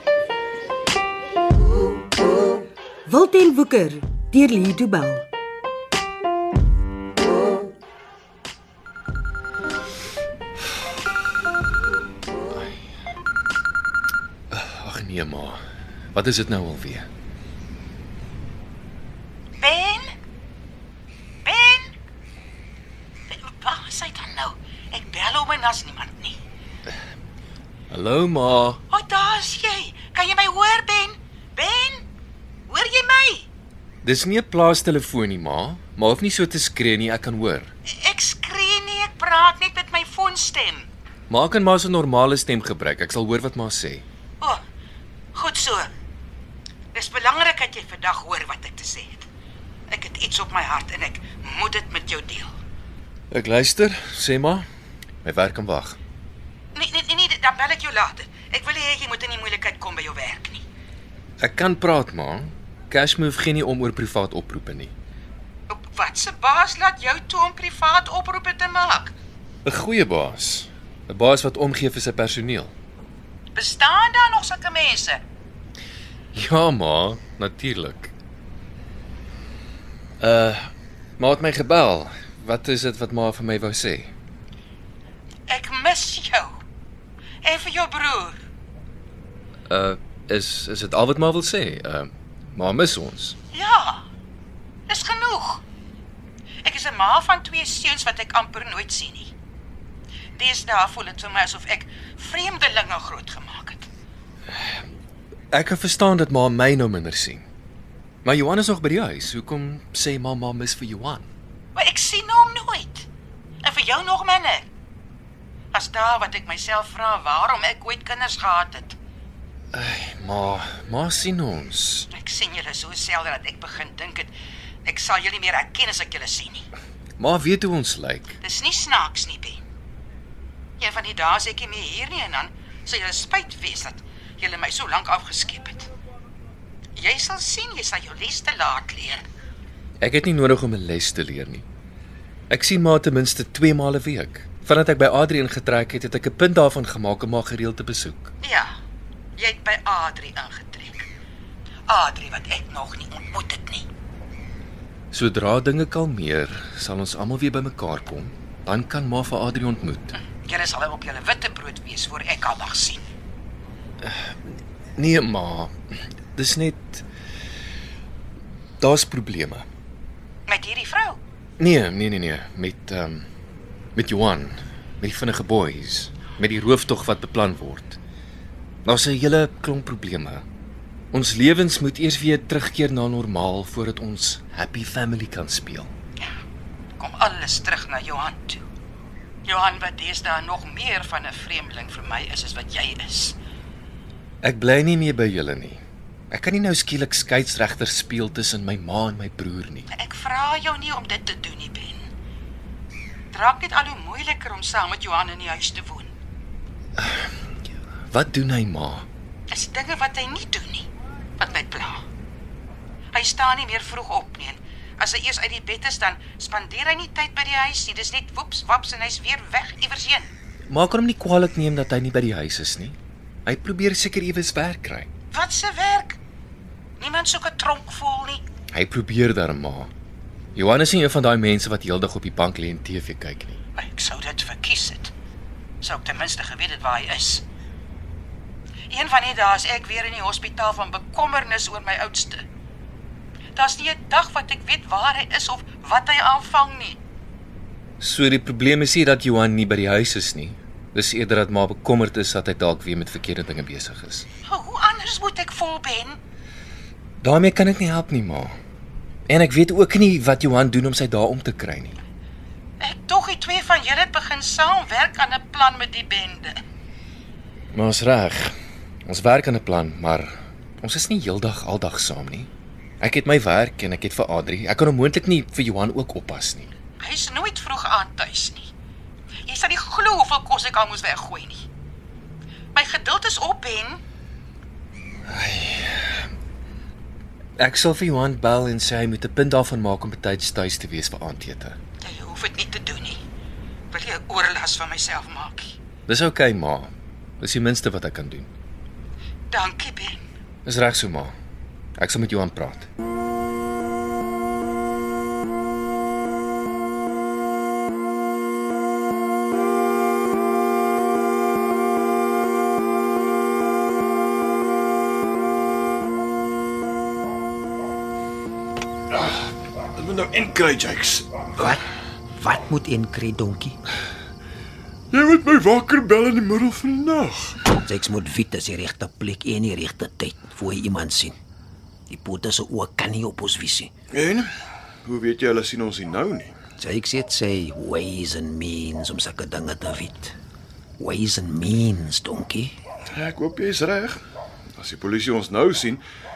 Wilten Woeker deur Lee Du Bell. Ag nee ma. Wat is dit nou alweer? Ben? Ben? Waar is hy dan nou? Ek bel hom en daar's niemand nie. Hallo ma. O, oh, daar's jy. Kan jy my hoor, Ben? Ben? Hoor jy my? Dis nie 'n plaastelefoon nie ma. Maar hoef nie so te skree nie, ek kan hoor. Ek skree nie, ek praat net met my foonstem. Maak en ma se normale stem gebruik. Ek sal hoor wat ma sê. O, oh, goed so. Dis belangrik dat jy vandag hoor wat ek te sê het. Ek het iets op my hart en ek moet dit met jou deel. Ek luister, sê ma. My werk kan wag. Nee, nee, nee, nee, dan bel ek jou later. Ek wil nie hê jy moet in die moeilikheid kom by jou werk nie. Ek kan praat ma. Cashmove gee nie om oor privaat oproepe nie. Op wat se baas laat jou toe om privaat oproepe te maak? 'n Goeie baas. 'n Baas wat omgee vir sy personeel. Bestaan daar nog sulke mense? Ja ma, natuurlik. Uh ma het my gebel. Wat is dit wat ma vir my wou sê? Ek mis jou. En vir jou broer. Uh is is dit al wat ma wil sê? Uh ma mis ons. Ja. Dis genoeg. Ek is 'n ma van twee seuns wat ek amper nooit sien nie. Deesdae voel dit vir my asof ek vreemdelinge grootgemaak het. Ek kan verstaan dat ma my nou minder sien. Maar Johan is nog by die huis. Hoekom sê ma ma mis vir Johan? Maar ek sien hom nooit. En vir jou nog minder. As daar wat ek myself vra waarom ek ooit kinders gehad het. Ma, ma sien ons. Ek sien julle so selde dat ek begin dink het ek sal julle nie meer herken as ek julle sien nie. Ma weet hoe ons lyk. Dis nie snaaks nie, Ben. Een van die dae as ek nie meer hier nie en dan sal jy spyt wees dat jy my so lank afgeskep het. Jy sal sien jy sal jou les te laat leer. Ek het nie nodig om 'n les te leer nie. Ek sien ma ten minste 2 maal 'n week. Vandat ek by Adrian getrek het, het ek 'n punt daarvan gemaak om haar gereeld te besoek. Ja. Jy het by Adri ingetrek. Adri wat ek nog nie ontmoet het nie. Sodra dinge kalmeer, sal ons almal weer bymekaar kom. Dan kan ma vir Adrian ontmoet. Julle sal op julle witte brood wees voor ek haar mag sien. Nee ma, dis net daar's probleme. Met hierdie vrou. Nee, nee nee nee, met ehm um, met Johan, met die vinnige boys, met die rooftog wat beplan word. Daar's 'n hele klomp probleme. Ons lewens moet eers weer terugkeer na normaal voordat ons happy family kan speel. Ja. Kom alles terug na Johan toe. Johan wat deesdae nog meer van 'n vreemdeling vir my is as wat jy is. Ek bly nie meer by julle nie. Ek kan nie nou skielik skeieregter speel tussen my ma en my broer nie. Ek vra jou nie om dit te doen nie, Ben. Dit raak net al hoe moeiliker om saam met Johan in die huis te woon. Wat doen hy ma? Dis dinge wat hy nie doen nie wat my pla. Hy staan nie meer vroeg op nie en as hy eers uit die bed is dan spandeer hy nie tyd by die huis nie. Dis net woeps waps en hy's weer weg iewers heen. Ma kan hom nie kwaadlik neem dat hy nie by die huis is nie. Hy probeer seker iewes werk kry. Wat se werk? Niemand soek 'n tronk vol nie. Hy probeer daar ma. Johan is nie een van daai mense wat heeldag op die bank lê en TV kyk nie. Ek sou dit verkies het. Sou ek ten minste geweet het waar hy is. Een van die dae is ek weer in die hospitaal van bekommernis oor my oudste. Daar's nie 'n dag wat ek weet waar hy is of wat hy aanvang nie. So die probleem is nie dat Johan nie by die huis is nie. Dis eerder dat ma bekommerd is dat hy dalk weer met verkeerde dinge besig is. Hoe anders moet ek vol ben? Daarmee kan ek nie help nie, ma. En ek weet ook nie wat Johan doen om sy dae om te kry nie. Ek tog die twee van julle het begin saamwerk aan 'n plan met die bende. Maar ons reg. Ons werk aan 'n plan, maar ons is nie heeldag aldag saam nie. Ek het my werk en ek het vir Adri. Ek kan onmoontlik nie vir Johan ook oppas nie. Hy's nooit vroeg aan tuis nie. Jy sal nie glo hoeveel kos ek al moes weggooi nie. My geduld is op, Ben. Ek sal vir Johan bel en sê hy moet 'n punt daarvan maak om betyds tuis te wees vir aandete. Ja, Jy hoef dit nie te doen nie. Wil jy 'n oorlas van myself maak? nie. Dis oukei, okay, ma. Dis die minste wat ek kan doen. Dankie, Ben. Dis reg so maar. Ek sal met Johan praat. Dit moet nou encourage Jakes. Wat? Wat moet een kry donkie? Jy moet my wakker bel in die middel van die nag. Jacques moet weet dis die regte plek en die regte tyd voor hy iemand sien. Die pote se oë kan nie op ons visie. En hoe weet jy hulle sien ons nie nou nie? Jacques het sy ways and means om sulke dinge te weet. Ways and means, donkie. Ek hoop jy's reg. As die polisie ons nou sien,